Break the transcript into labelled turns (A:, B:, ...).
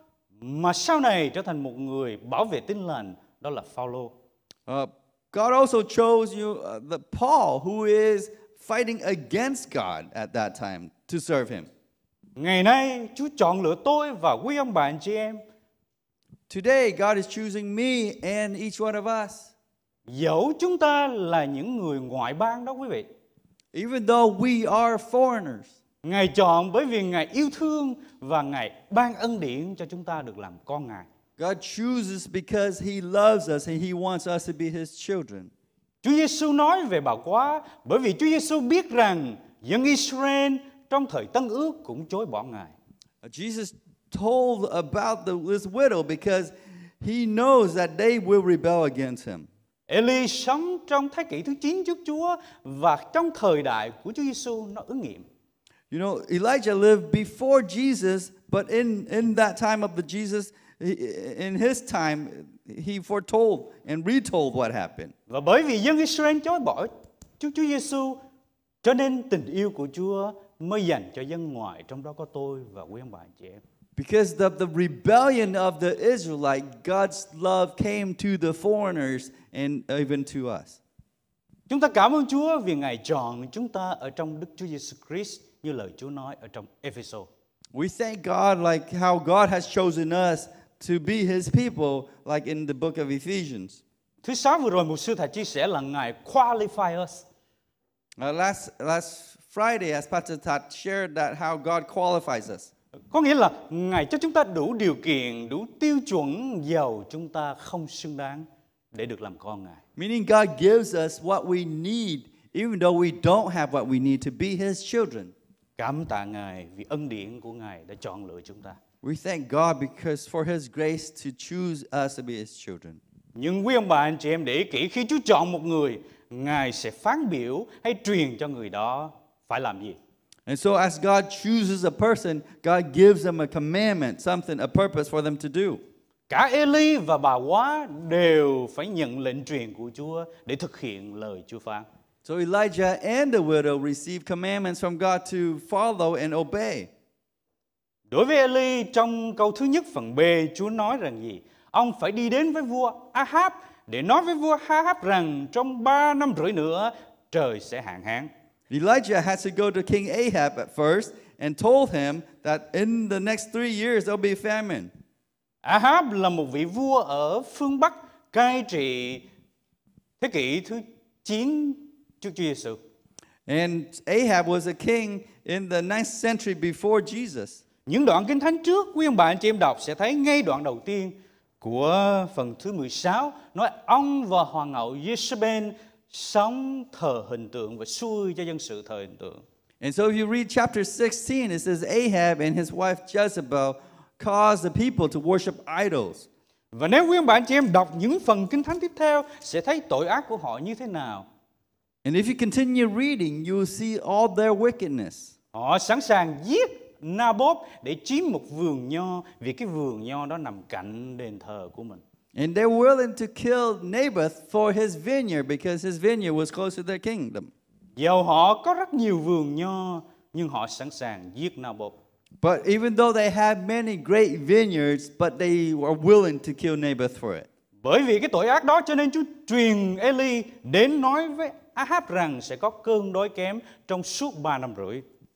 A: mà sau này trở thành một người bảo vệ tin lành đó là Phaolô.
B: Uh, God also chose you, uh, the Paul, who is fighting against God at that time to serve Him.
A: Ngày nay Chúa chọn lựa tôi và quý ông bà anh chị em
B: Today, God is choosing me and each one of us.
A: Dẫu chúng ta là những người ngoại bang đó quý vị
B: Even though we are foreigners,
A: Ngài chọn bởi vì Ngài yêu thương Và Ngài ban ân điển cho chúng ta được làm con Ngài
B: God chooses because He loves us and He wants us to be His children.
A: Chúa Giêsu nói về bà quá Bởi vì Chúa Giêsu biết rằng Dân Israel trong thời Tân Ước cũng chối bỏ Ngài
B: Uh, Jesus told about the, this widow because He knows that they will rebel against him.
A: Eli sống trong thế kỷ thứ 9 trước Chúa và trong thời đại của Chúa Giêsu nó ứng nghiệm.
B: You know, Elijah lived before Jesus, but in, in that time of the Jesus, he- in his time, he foretold and retold what happened.
A: Và bởi vì dân Israel chối bỏ Chúa Chúa Giêsu cho nên tình yêu của Chúa mới dành cho dân ngoài trong đó có tôi và quý ông bà anh chị em.
B: Because of the rebellion of the Israelite, God's love came to the foreigners and even to us.
A: Chúng ta cảm ơn Chúa vì Ngài chọn chúng ta ở trong Đức Chúa Giêsu Christ như lời Chúa nói ở trong Ephesos.
B: We thank God like how God has chosen us to be his people, like in the book of Ephesians.
A: Thứ sáu vừa rồi mục sư thầy chia sẻ là Ngài qualify us.
B: Uh, last, last Friday, as Pastor Todd shared that how God qualifies us.
A: Có nghĩa là Ngài cho chúng ta đủ điều kiện, đủ tiêu chuẩn giàu chúng ta không xứng đáng để được làm con Ngài.
B: Meaning God gives us what we need, even though we don't have what we need to be his children.
A: Cảm tạ Ngài vì ân điển của Ngài đã chọn lựa chúng ta.
B: We thank God because for his grace to choose us to be his children.
A: Nhưng quý ông bà anh chị em để ý kỹ khi Chúa chọn một người, Ngài sẽ phán biểu hay truyền cho người đó phải làm gì.
B: And so as God chooses a person, God gives them a commandment, something, a purpose for them to do.
A: Cả Eli và bà Quá đều phải nhận lệnh truyền của Chúa để thực hiện lời Chúa phán.
B: So Elijah and the widow received commandments from God to follow and obey.
A: Đối với Eli trong câu thứ nhất phần B Chúa nói rằng gì? Ông phải đi đến với vua Ahab để nói với vua Ahab rằng trong 3 năm rưỡi nữa trời sẽ hạn hán.
B: Elijah had to go to King Ahab at first and told him that in the next three years there'll be famine.
A: Ahab là một vị vua ở phương Bắc cai trị thế kỷ thứ 9 trước Chúa Giêsu.
B: And Ahab was a king in the ninth century before Jesus.
A: Những đoạn Kinh Thánh trước quý ông bà anh chị em đọc sẽ thấy ngay đoạn đầu tiên của phần thứ 16 nói ông và hoàng hậu Jezebel sống thờ hình tượng và xuôi cho dân sự thờ hình tượng.
B: And so if you read chapter 16, it says Ahab and his wife Jezebel caused the people to worship idols.
A: Và nếu quý ông bà anh chị em đọc những phần kinh thánh tiếp theo sẽ thấy tội ác của họ như thế nào.
B: And if you continue reading, you will see all their wickedness.
A: Họ sẵn sàng giết Naboth để chiếm một vườn nho vì cái vườn nho đó nằm cạnh đền thờ của mình.
B: And they're willing to kill Naboth for his vineyard because his vineyard was close to their kingdom.
A: Dầu họ có rất nhiều vườn nho nhưng họ sẵn sàng giết Naboth.
B: But even though they had many great vineyards, but they were willing to kill Naboth for it.
A: Bởi vì cái tội ác đó cho nên Chúa truyền Eli đến nói với Ahab rằng sẽ có cơn đói kém trong suốt 3 năm rưỡi.